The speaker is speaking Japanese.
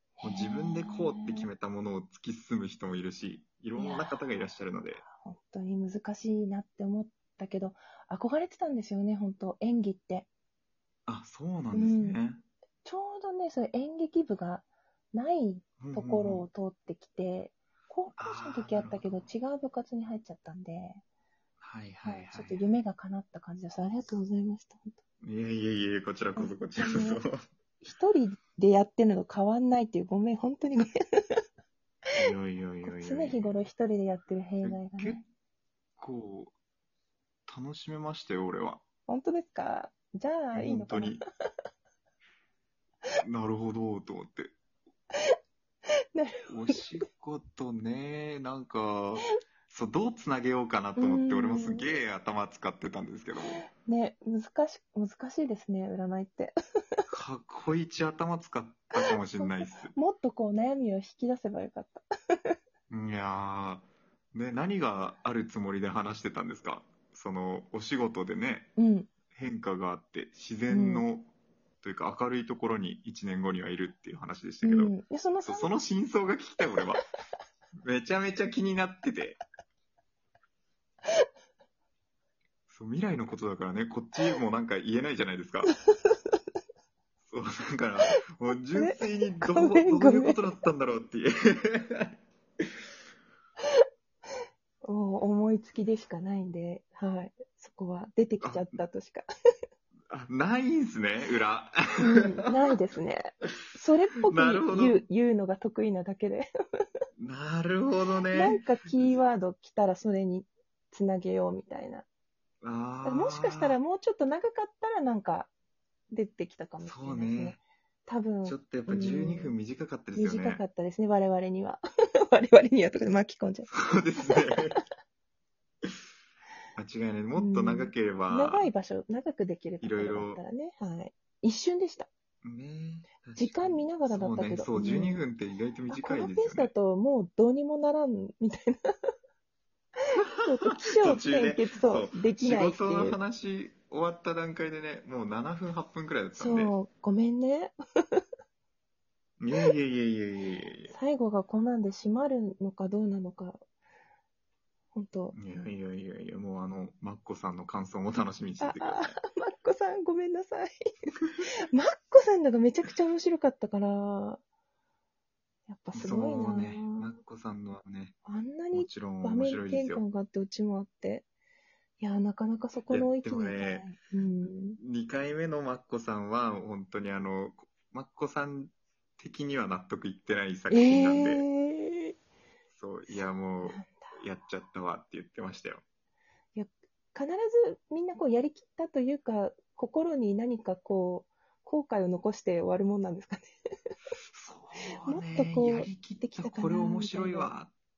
もう自分でこうって決へーめたものを突き進む人もいるし、いろんな方がいらっしゃるので、本当に難しいなって思ったけど、憧れてたんですよね、本当演技って。あ、そうなんですね。ちょうどね、そういう演劇部がないうんところを通ってきて、高校生の時あったけど、違う部活に入っちゃったんで、はいはいはい。ちょっと夢が叶った感じです。ありがとうございました。本当いやいやいや、こちらこそこちらこそ。ね一人でやってるのと変わんないっていう、ごめん、本当にごめいん。やいやいやいやいや。常日頃一人でやってる弊害が結ね。構、楽しめましたよ、俺は。本当ですかじゃあ、いい本のか当なに。 なるほど、と思って。 なるお仕事ね、なんか、そう、どうつなげようかなと思っうて、ん俺もすげえ頭使ってたんですけど、ね、難し、難しいですね、占いって。かっこいち頭使ったかもしんないっす。もっとこう、悩みを引き出せばよかった。いやー、ね、何があるつもりで話してたんですかその、お仕事でね、うん。変化があって、自然の、というか明るいところに1年後にはいるっていう話でしたけど、うん、でそのそ三その真相が聞 きたい、俺は。めちゃめちゃ気になってて。そう、未来のことだからね、こっちもなんか言えないじゃないですか。そう、だから、もう純粋にどごう、めんどういごうこめんとだったんだろうっていう。もう思いつきでしかないんで、はい。そこは出てきちゃったと しか。あないんすね、裏。うんないですね。それっぽくなるほど言う言うのが得意なだけで。なるほどなんね。かキーワード来たらそれにつなげようみたいな。だあからーもしかしたら、もうちょっと長かったらなんか出てきたかもしれそなういですね。ね。多分ちょっとやっぱ12分短かったですよね。短かったですね、我々には。 我々にはとかで巻き込んじゃう。 そうですね。間違いない。もっと長ければ。長い場所、長くできるところだったらね。はい。一瞬でした。ねえ時間見ながらだったけどそうね、そうう、ん12分って意外とあこ短いのでペすーよスだね。ともうどうにもならんみたい な。ちょっと起承途中で転結そそううでき仕ないって事いのう。話終わった段階でね、もう7分、8分くらいだったんで。そう、ごめんね。いやいやいやいやいやいや最後がこんなんで閉まるのかどうなのか。本当。いやいやいやいや、もうあの、マッコさんの感想も楽しみにしてあてくださあー、マッコさん、ごめんなさい。 マッコさんのがめちゃくちゃ面白かったから、やっぱい。すそごいなうぁ、ね、マッコさんのはね、あんなもにちろん場面面白いで転すよ。換があって、オチもあって。いやー、なかなかそこの域に行かないいやでもねうん。 2回目のマッコさんは、本当にあの、マッコさん的には納得いってない作品なんで、ええそう、いやもー、う、やっちゃったわって言ってましたよ。必ずみんなこうやりきったというか、心に何かこう、後悔を残して終わるもんなんですかね。そうもっねとこ、うやりきでっきたた、かなこれ面白いわっ